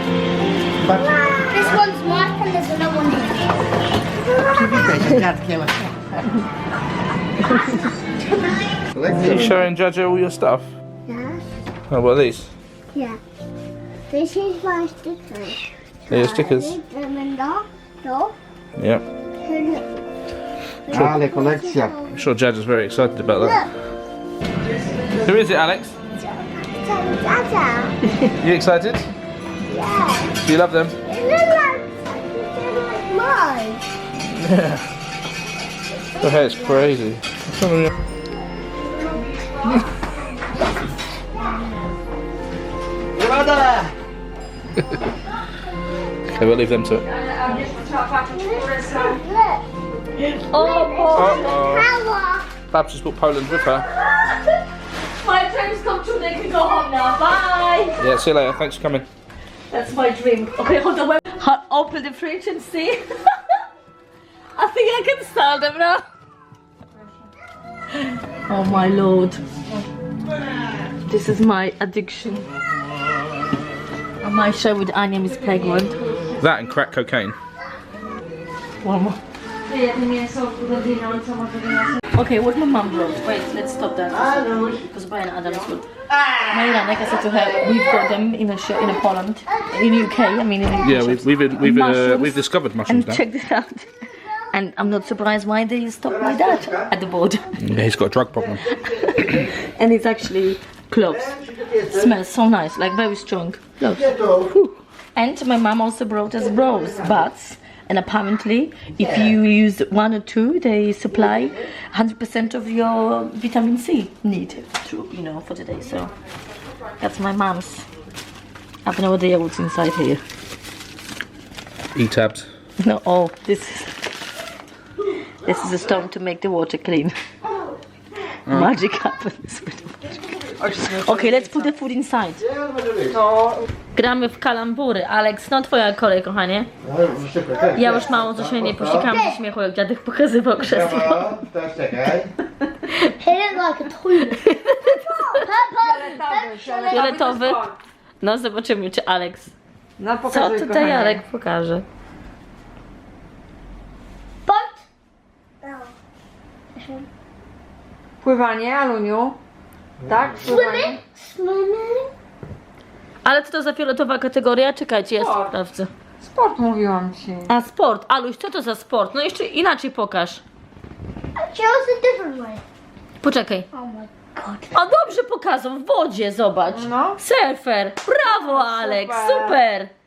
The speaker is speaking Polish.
This one's Mark and there's another one here. Are you showing Jaja all your stuff? Yes. about these? Yeah. This is my stickers. They're your stickers. Them in the door. Yep. Ale kolekcja. I'm sure Jaja's very excited about that. Who is it, Alex? Dada. You excited? Yeah. Do you love them? It looks like mine. Your hair's crazy. Okay, we'll leave them to it. Look. Uh-oh. Power. Babs just brought Poland with her. My dreams come true, they can go home now, bye! Yeah, see you later. Thanks for coming. That's my dream. Okay, hold on, wait. Ho- Open the fridge and see. I think I can start them now. Oh my lord. This is my addiction. Might share with Anya is pregnant. That and crack cocaine. One more. Okay, what my mum brought. Wait, let's stop that. Because Brian Adams would. Majra, like I said to her, we've got them in a show in a Poland, in UK. I mean, in Yeah, we've we've we've uh, we've discovered mushrooms And now. check this out. And I'm not surprised why they stopped my dad at the board. Yeah, he's got a drug problem. and it's actually cloves. Smells so nice, like very strong cloves. Whew. And my mom also brought us rose buds. And apparently, if you use one or two, they supply 100% of your vitamin C need, to, you know, for the day. So that's my mom's. I have no idea what's inside here. E-tabs. No, oh, this is this is a stone to make the water clean. Magic happens with water. Okay, let's put the food inside. Gramy w kalambury. Alex, no twoja kolej, kochanie. Ja już mało co się nie posikałam ze śmiechu, jak dziadek pokazywał krzesło. No, teraz czekaj. Fioletowy. No zobaczymy, czy Alex. No Co tutaj kochanie. Alek pokaże? Pływanie, Aluniu. Tak? Pływanie. Swimming. Swimming. Ale co to za fioletowa kategoria? Czekajcie, ja O. sprawdzę. Sport mówiłam ci. A sport. Aluś, co to za sport? No jeszcze inaczej pokaż. I chose a different way. Poczekaj. Oh my god. A dobrze pokazał, w wodzie, zobacz. No. Surfer. Brawo, Alex, Super. super.